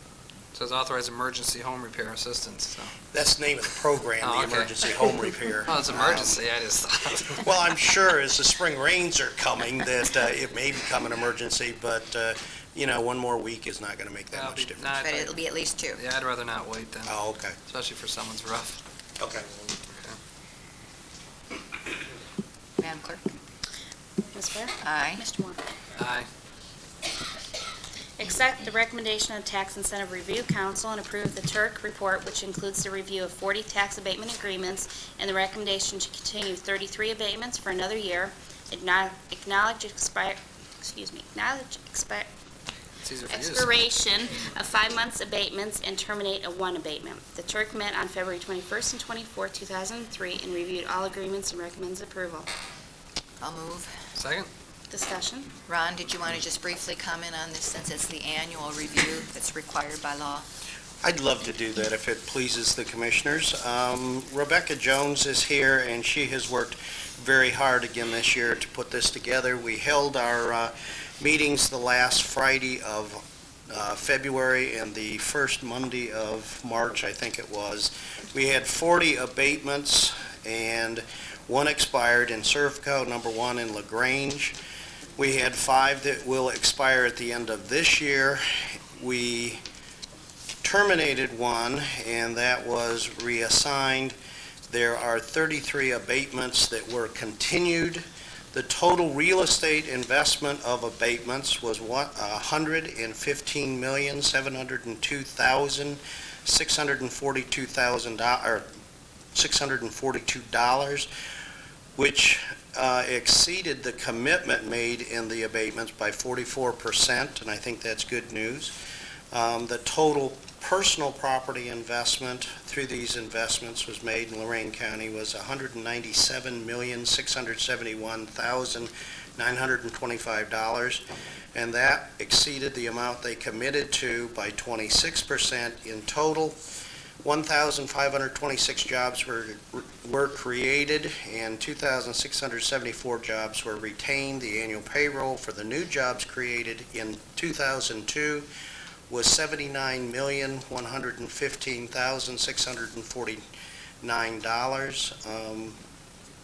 Says authorize emergency home repair assistance, so. That's the name of the program, Oh, the okay. emergency home repair. Oh, it's emergency, I just thought. Um, Well, I'm sure as the spring rains are coming, that uh, it may become an emergency, but, uh, you know, one more week is not going to make that That'll much be- difference. nah, I'd But like- it'll be at least two. Yeah, I'd rather not wait then, Oh, okay, especially for someone's rough. okay. Madam Clerk? Ms. Blair? Aye. Mr. Moore? Aye. Accept the recommendation of Tax Incentive Review Council and approve the Turk report, which includes the review of 40 tax abatement agreements and the recommendation to continue 33 abatements for another year. Acknow- Acknowledge expire, excuse me, acknowledge expi- It's easier for you to say. expiration of five months abatements and terminate a one abatement. The Turk met on February 21st and 24th, 2003, and reviewed all agreements and recommends approval. I'll move. Second? Discussion? Ron, did you want to just briefly comment on this since it's the annual review that's required by law? I'd love to do that if it pleases the commissioners. Um, Rebecca Jones is here, and she has worked very hard again this year to put this together. We held our uh, meetings the last Friday of uh, February and the first Monday of March, I think it was. We had 40 abatements, and one expired in Servco, number one in LaGrange. We had five that will expire at the end of this year. We terminated one, and that was reassigned. There are 33 abatements that were continued. The total real estate investment of abatements was one- $115,702,642, or $642, which uh, exceeded the commitment made in the abatements by 44%, and I think that's good news. Um, The total personal property investment through these investments was made in Lorraine County was $197,671,925, and that exceeded the amount they committed to by 26% in total. 1,526 jobs were were created, and 2,674 jobs were retained. The annual payroll for the new jobs created in 2002 was seventy-nine million, one hundred and fifteen thousand, six hundred and forty-nine dollars. Um,